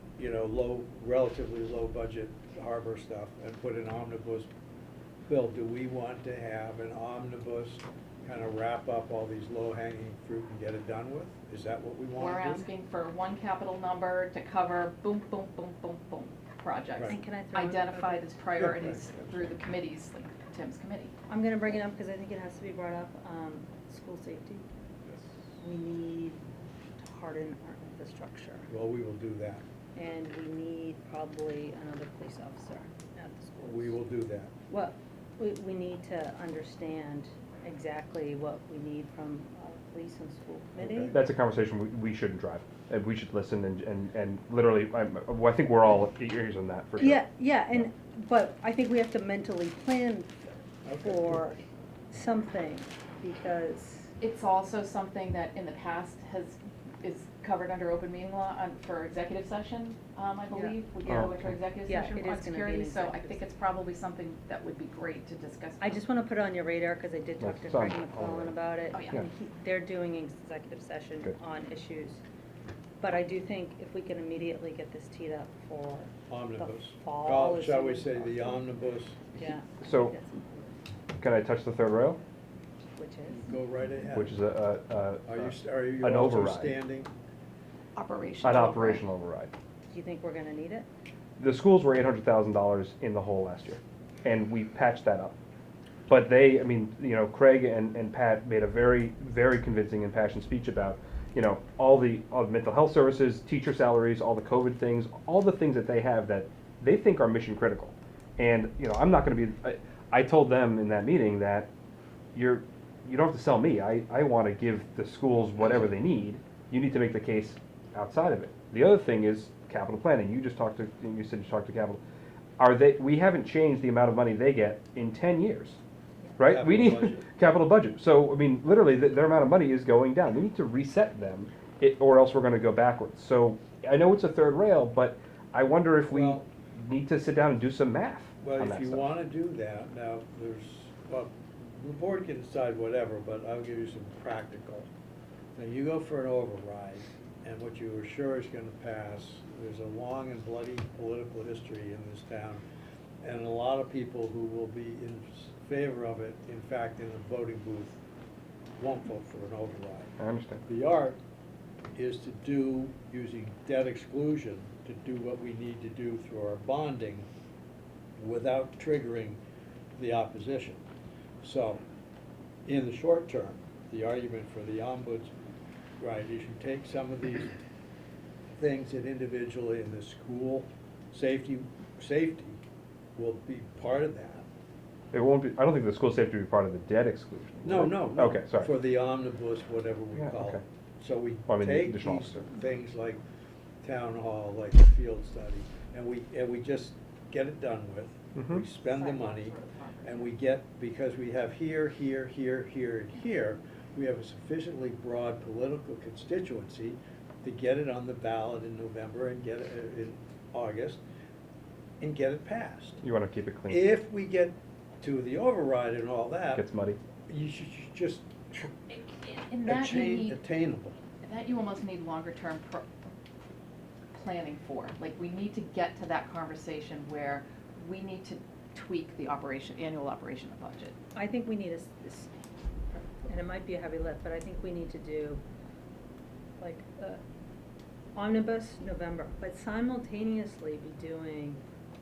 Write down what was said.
you know, low, relatively low budget harbor stuff and put an omnibus bill, do we want to have an omnibus kind of wrap up all these low hanging fruit and get it done with? Is that what we We're want to do? asking for one capital number to cover boom, boom, boom, boom, boom, projects. Right. And can I throw in- Identified as priorities Yeah, right. through the committees, like Tim's committee. I'm gonna bring it up because I think it has to be brought up, um, school safety. We need to harden our infrastructure. Well, we will do that. And we need probably another police officer at the schools. We will do that. Well, we, we need to understand exactly what we need from our police and school committee. Okay. That's a conversation we, we shouldn't drive. Uh, We should listen and, and, and literally, I'm, well, I think we're all ears on that for sure. Yeah, yeah, and, but I think we have to mentally plan Okay. for something, because, It's also something that in the past has, is covered under open meeting law on, for executive session, um, I Yeah. believe. We Oh, go into okay. executive Yeah, session it is on gonna be an security, so I executive think session. it's probably something that would be great to discuss. I just wanna put it on your radar, cause I did talk to That's on- Craig alright. McClellan about it. Oh, yeah. and he- They're doing executive session Good. on issues, but I do think if we can immediately get this teed up for the Omnibus. fall. Oh, is Shall we something- say the omnibus? Yeah. I So- think that's- Can I touch the third rail, Which is, Go right ahead. which is a, a, a. Are you, s- are you an also override. standing? Operational. An operational override. do you think we're gonna need it? The schools were eight hundred thousand dollars in the hole last year, and we patched that up. But they, I mean, you know, Craig and, and Pat made a very, very convincing and passionate speech about, you know, all the, all the mental health services, teacher salaries, all the COVID things, all the things that they have that they think are mission critical. And, you know, I'm not gonna be, I, I told them in that meeting that you're, you don't have to sell me, I, I wanna give the schools whatever Mm-hmm. they need, you need to make the case outside of it. The other thing is capital planning, you just talked to, you said you talked to capital, are they, we haven't changed the amount of money they get in ten years, right? We Capital need, budget. capital budget, so, I mean, literally, th- their amount of money is going down, we need to reset them, it, or else we're gonna go backwards, so, I know it's a third rail, but I wonder if we Well- need to sit down and do some math Well, on if that you stuff. wanna do that, now, there's, well, the board can decide whatever, but I'll give you some practical. Now, you go for an override, and what you are sure is gonna pass, there's a long and bloody political history in this town, and a lot of people who will be in favor of it, in fact, in the voting booth, won't vote for an override. I understand. The art is to do, using debt exclusion, to do what we need to do through our bonding without triggering the opposition. So, in the short term, the argument for the ombuds, right, is you take some of these things that individually in the school, safety, safety will be part of that. It won't be, I don't think the school safety will be part of the debt exclusion. will No, it? no, no. Okay, sorry. For the uh, omnibus, whatever we Yeah, call okay. it. So we Well, I mean, the take additional these officer. things like town hall, like the field study, and we, and we just get it done with. We Mhm. spend the money, and we get, because we have here, here, here, here, and here, we have a sufficiently broad political constituency to get it on the ballot in November and get it uh, in August, and get it passed. You wanna keep it clean. If we get to the override and all that Gets muddy. you should ju- just tr- And that you attain, need, attainable. that you almost need longer term pro- planning for. Like, we need to get to that conversation where we need to tweak the operation, annual operation of budget. I think we need a, s- s- and it might be a heavy lift, but I think we need to do, like, uh, omnibus November, but simultaneously be doing